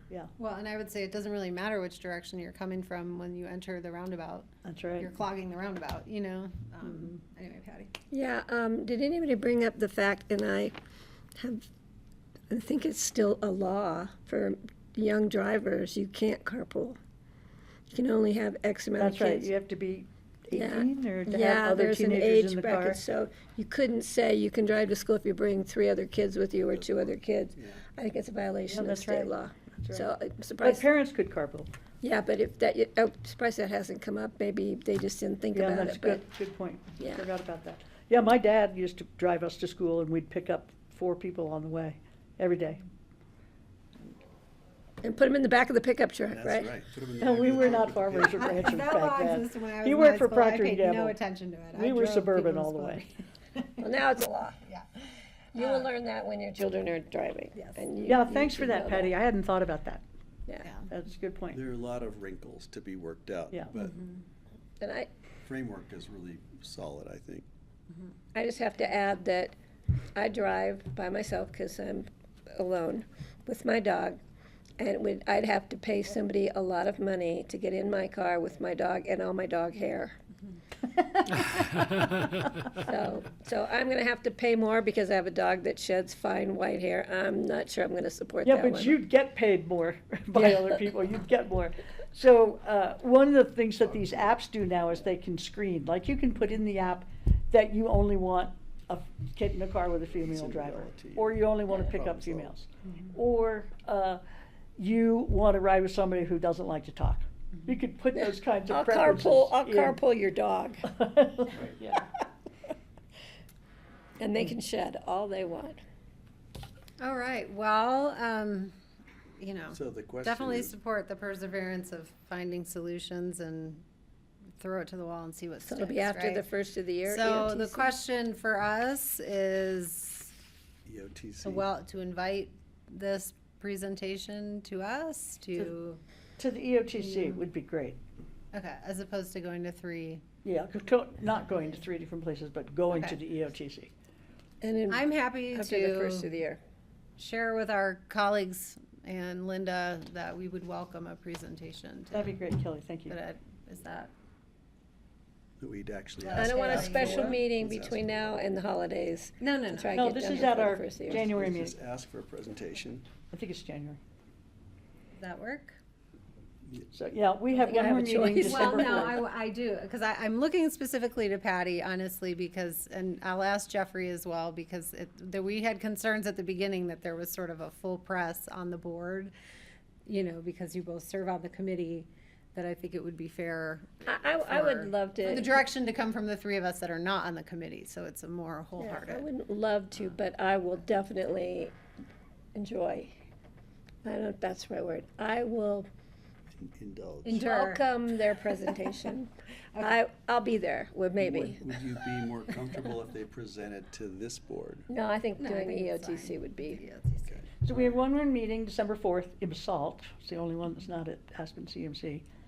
yeah, Well, and I would say it doesn't really matter which direction you're coming from when you enter the roundabout. that's right. You're clogging the roundabout, you know? Um, Mm-hmm. Anyway, Patty. Yeah, um, did anybody bring up the fact, and I have, I think it's still a law for young drivers, you can't carpool. You can only have X amount of That's right, kids. you have to be Yeah. eighteen or to have Yeah, other there's an teenagers in age the car. bracket, so you couldn't say you can drive to school if you bring three other kids with you or two other kids. Yeah. I think it's a violation of that's right. state law. That's So right. I'm But surprised, parents could carpool. yeah, but if that, I'm surprised that hasn't come up, maybe they just didn't think Yeah, about that's it, a but, good, good point. Yeah. Forgot about that. Yeah, my dad used to drive us to school and we'd pick up four people on the way every day. and put them in the back of the pickup truck, That's right? right. Put 'em in the No, back we of the were truck not with farm kids. raisers ranchers That law back then. existed when I was You in worked high for school. I Procter and paid No Gamble. attention to it. We were I drove people suburban to all the school. way. Well, now it's a law. Yeah. Uh, You will learn that when your children are driving. Yes. and you- Yeah, you thanks for should that, know Patty. I hadn't thought about that. Yeah, Yeah. That's a good point. There are a lot of wrinkles to be worked out. Yeah. But and I, framework is really solid, I think. I just have to add that I drive by myself because I'm alone with my dog. And it would, I'd have to pay somebody a lot of money to get in my car with my dog and all my dog hair. So, so I'm gonna have to pay more because I have a dog that sheds fine white hair. I'm not sure I'm gonna support that Yeah, one. but you'd get paid more by Yeah. other people, you'd get more. So, uh, one of the things that these apps do now is they can screen, like you can put in the app that you only want a kid in a car with a female driver, Similarity. or you only wanna pick up Problem solved. females. Or, uh, you wanna ride with somebody who doesn't like to talk. You could put those kinds I'll of preferences carpool, I'll in. carpool your dog Yeah. and they can shed all they want. All right, well, um, you know, So the question definitely is- support the perseverance of finding solutions and throw it to the wall and see what So sticks, it'll be after the E right? first of the year. So the EOTC. question for us is, EOTC. to well, to invite this presentation to us, to, To the E EOTC would be great. okay, as opposed to going to three. Yeah, to- not going to three different places, but going to Okay. the E EOTC. And in, I'm happy after the first of to the year. share with our colleagues and Linda that we would welcome a presentation. to- That'd be great, Kelly, thank you. uh, But I- is that, That we'd actually I I ask don't want a for. special meeting Let's ask between for now it. and the holidays no, no, to no. try to No, get this done is before at our the first of the year. January Let's meeting. Just ask for a presentation. I think it's January. That work? So, yeah, we have think I one have more a meeting choice. Well, December no, fourth. I, I do, because I, I'm looking specifically to Patty, honestly, because, and I'll ask Jeffrey as well, because it, that we had concerns at the beginning that there was sort of a full press on the board, you know, because you both serve on the committee, that I think it would be fair. I, I- I for- would love for The to, direction to come from the three of us that are not on the committee, so it's a more Yeah, I wholehearted. wouldn't love to, but I will definitely enjoy. I don't know if that's the right word. I will Indulge. Endure. welcome their presentation. I, I'll be there, with maybe. Would would you be more comfortable if they presented to this board? No, I think No, I doing E think it's EOTC fine. would be, Yeah, it's- Okay. So we have one more meeting, December fourth, in Salt. It's the only one that's not at Aspen CMC.